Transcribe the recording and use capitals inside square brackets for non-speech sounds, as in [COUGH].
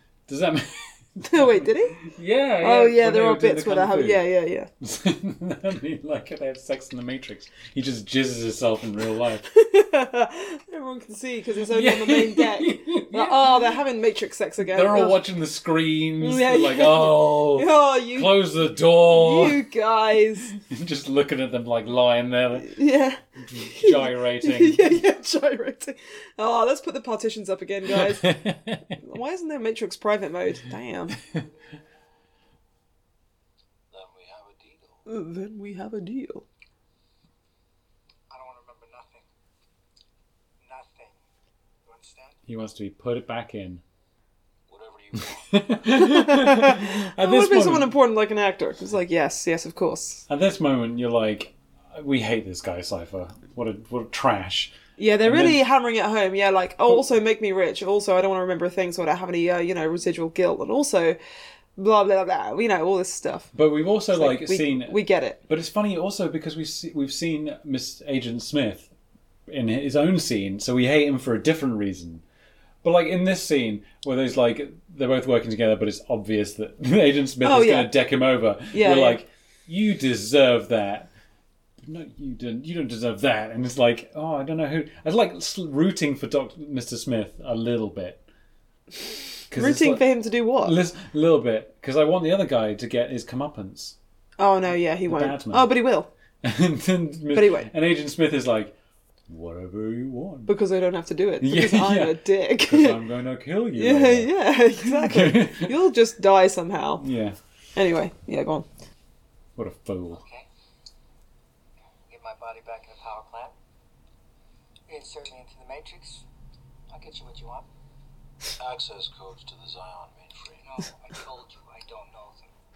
Does that make, oh wait, did he? [LAUGHS] Yeah. Oh yeah, there when they are were doing bits the where they kung have fu. yeah, yeah, [LAUGHS] yeah. I mean, like they have sex in the Matrix. He just jizzes himself in real life. [LAUGHS] Everyone can see because it's only on the main deck. [LAUGHS] Like, oh, they're having Matrix sex again. They're all Ugh. watching the screens. Yeah, They're like, [LAUGHS] yeah. [LAUGHS] oh, Oh, you, close the door. you guys. [LAUGHS] just looking at them like lying [LAUGHS] there, like, Yeah. gyrating. yeah, yeah, gyrating. Oh, let's put the partitions up again, guys. [LAUGHS] Why isn't there Matrix private mode? Damn. Then we have a deal. Then we have a deal. I don't want to remember nothing. Nothing. You understand? he wants to be put back in. Whatever you At want. What this if it's someone moment, important like an actor? It's like, yes, yes, of course. at this moment, you're like, we hate this guy, Cipher. What a what a trash. Yeah, they're then- really hammering it home. Yeah, like, oh, also make me rich. Also, I don't want to remember things so I don't have any, uh, you know, residual guilt. And also, blah, blah, blah, blah. You know, all this stuff. But we've also like, we, seen we get it. But it's funny also because we see, we've seen Miss Agent Smith in his own scene, so we hate him for a different reason. But like in this scene where there's like they're both working together, but it's obvious that [LAUGHS] Agent Smith Oh, is yeah. going to deck him over. Yeah, We're yeah. like, you deserve that. But No, you didn't. You don't deserve that. And it's like, oh, I don't know who. I was like s- rooting for Doctor Mister Smith a little bit. 'Cause it's Rooting like- for him to do what? lis- little bit because I want the other guy to get his comeuppance. oh, no, yeah, he won't. bad man. Oh, but he will. [LAUGHS] and then Smith, But he won't. and Agent Smith is like, whatever you want, Because I don't have to do it. Because Yeah, [LAUGHS] I'm yeah. a dick. [LAUGHS] 'cause I'm going to kill you. Yeah, later." yeah, [LAUGHS] exactly. You'll just die somehow. Yeah. Anyway, yeah, go on. What a fool. Okay. Get my body back in the power plant. Insert me into the matrix. I'll get you what you want. Access codes to the Zion mainframe. No, I told you I don't know them.